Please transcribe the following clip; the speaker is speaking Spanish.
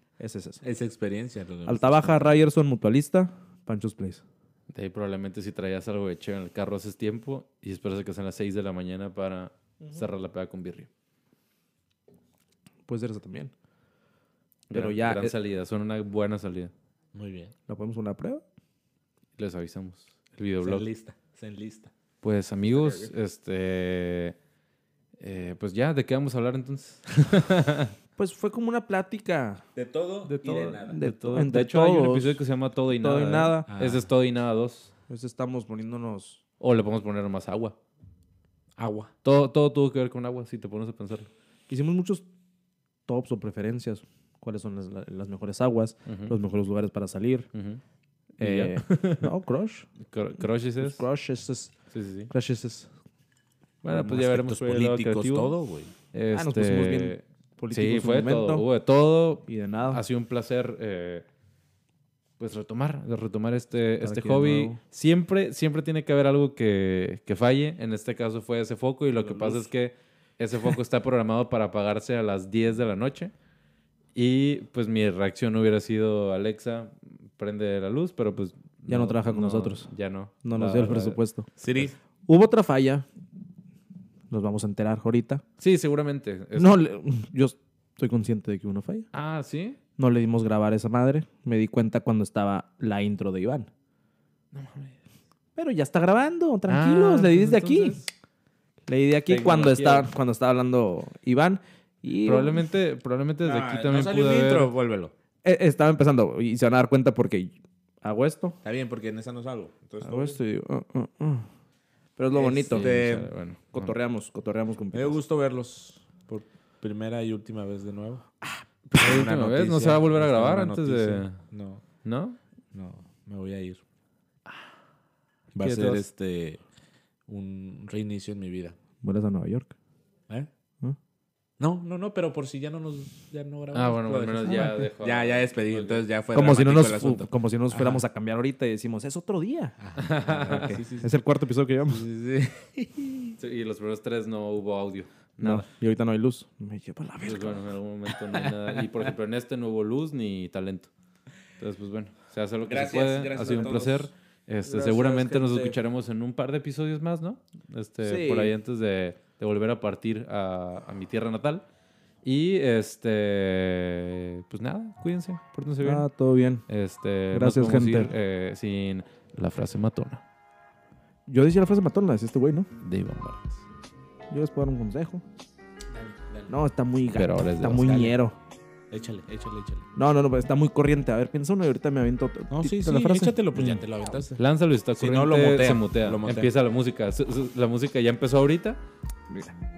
Ese es eso. Es experiencia. lo- Alta baja, Ryerson, mutualista, Pancho's Place. De ahí probablemente si traías algo de cheve en el carro haces tiempo y esperas a que sean las 6 de la mañana para cerrar la pega con birria. Puede ser esa también. Gran- Pero ya, Gran eh, salida, son una buena salida. Muy bien. ¿la podemos una prueba? Les avisamos. El Se videoblog. enlista. Se enlista. Pues amigos, este... eh, pues ya, ¿de qué vamos a hablar entonces? Pues fue como una plática. De todo De todo. y de De, nada. todo. entre de hecho, hay un todos. episodio que se llama Todo y Todo y Nada. Nada. ¿eh? Ese es Todo y Nada 2. Entonces Pues estamos poniéndonos... O le podemos poner más agua. Agua. Todo, todo tuvo que ver con agua, si te pones a pensarlo. Hicimos muchos tops o preferencias. ¿Cuáles son las, la- las mejores aguas? Ujú. Los mejores lugares para salir. Ujú. Y Eh, no, Crush. Cr- crushes es. Crush es... es- Sí, sí, sí. Crush es- es... Bueno, pues ya veremos Aspectos por el lado políticos, creativo. todo, güey. Este, Ah, nos pusimos bien Sí, políticos un fue de todo. momento. Hubo de todo. Y de nada. Ha sido un placer eh, pues retomar, de retomar este, Estar este aquí de hobby. nuevo. Siempre, siempre tiene que haber algo que, que falle. En este caso fue ese foco y lo La que pasa luz. es que ese foco está programado para apagarse a las 10 de la noche. Y pues mi reacción hubiera sido, Alexa, prende la luz, pero pues... Ya no trabaja con nosotros. Ya no. No nos La- dio el la- presupuesto. Siri, Hubo otra falla. Nos vamos a enterar ahorita. Sí, seguramente. Es- No, le- yo estoy consciente de que hubo una falla. Ah, ¿sí? No le dimos grabar esa madre. Me di cuenta cuando estaba la intro de Iván. Pero ya está grabando, tranquilos. Ah, le di pues desde aquí. entonces- Le di de aquí cuando Tecnología. estaba, cuando estaba hablando Iván. Y Probablemente, probablemente desde Ah, aquí no también salió pude el haber- intro, vuélvelo. eh, estaba empezando. Y se van a dar cuenta porque hago esto, Está bien, porque en esa no salgo. Pues Entonces, hago esto y digo, ah, ah, ah. Pero es lo bonito. Este- Sí, sale, bueno. Cotorreamos, cotorreamos con me dio Pipas. gusto verlos por primera y última vez de nuevo. ¿La Ah, última Una vez? ¿No noticia, se va a volver a esta grabar buena antes de...? noticia. No, ¿No? no, me voy a ir. Va a ¿Qué te ser vas? este un reinicio en mi vida. Vuelas a Nueva York. ¿Eh? ¿Ah? No, no, no, pero por si ya no nos ya no grabamos. Ah, bueno, lo al dejas. menos ya dejó. Ya, ya despedí, entonces ya fue Como si, no nos, dramático el fu- asunto. como si no nos Ajá. fuéramos a cambiar ahorita y decimos, es otro día. Ajá, sí, sí, sí. Es el cuarto episodio que llevamos. Sí, sí, sí. Sí, y los primeros tres no hubo audio. No, Nada. y ahorita no hay luz. Me lleva la Entonces, verga. bueno, en algún momento no hay nada. Y por ejemplo, en este no hubo luz ni talento. Entonces, pues bueno, se hace lo que se Gracias, puede. ha gracias sido a un todos. placer. Este, Gracias, seguramente nos gente. escucharemos en un par de episodios más, ¿no? Este, Sí. Por ahí antes de, de volver a partir a, a mi tierra natal. Y este, pues nada, cuídense, pórtense bien. Ah, todo bien. Este, Gracias, nos podemos gente. ir, eh, sin la frase matona Yo decía la frase matona, decía este güey, ¿no? de Iván Vargas. Yo les puedo dar un consejo. No, está muy gato, Pero ahora es de está muy Oscar. ñero. Échale, échale, échale. No, no, no, pero está muy corriente. A ver, piensa uno y ahorita me aviento otro. No, sí, Tito, sí, la frase. échatelo, pues ya Mm. te lo aventaste. Lánzalo y está Si corriente, no, lo mutea, se mutea. lo mutea. Empieza la música. Su- su- La música ya empezó ahorita.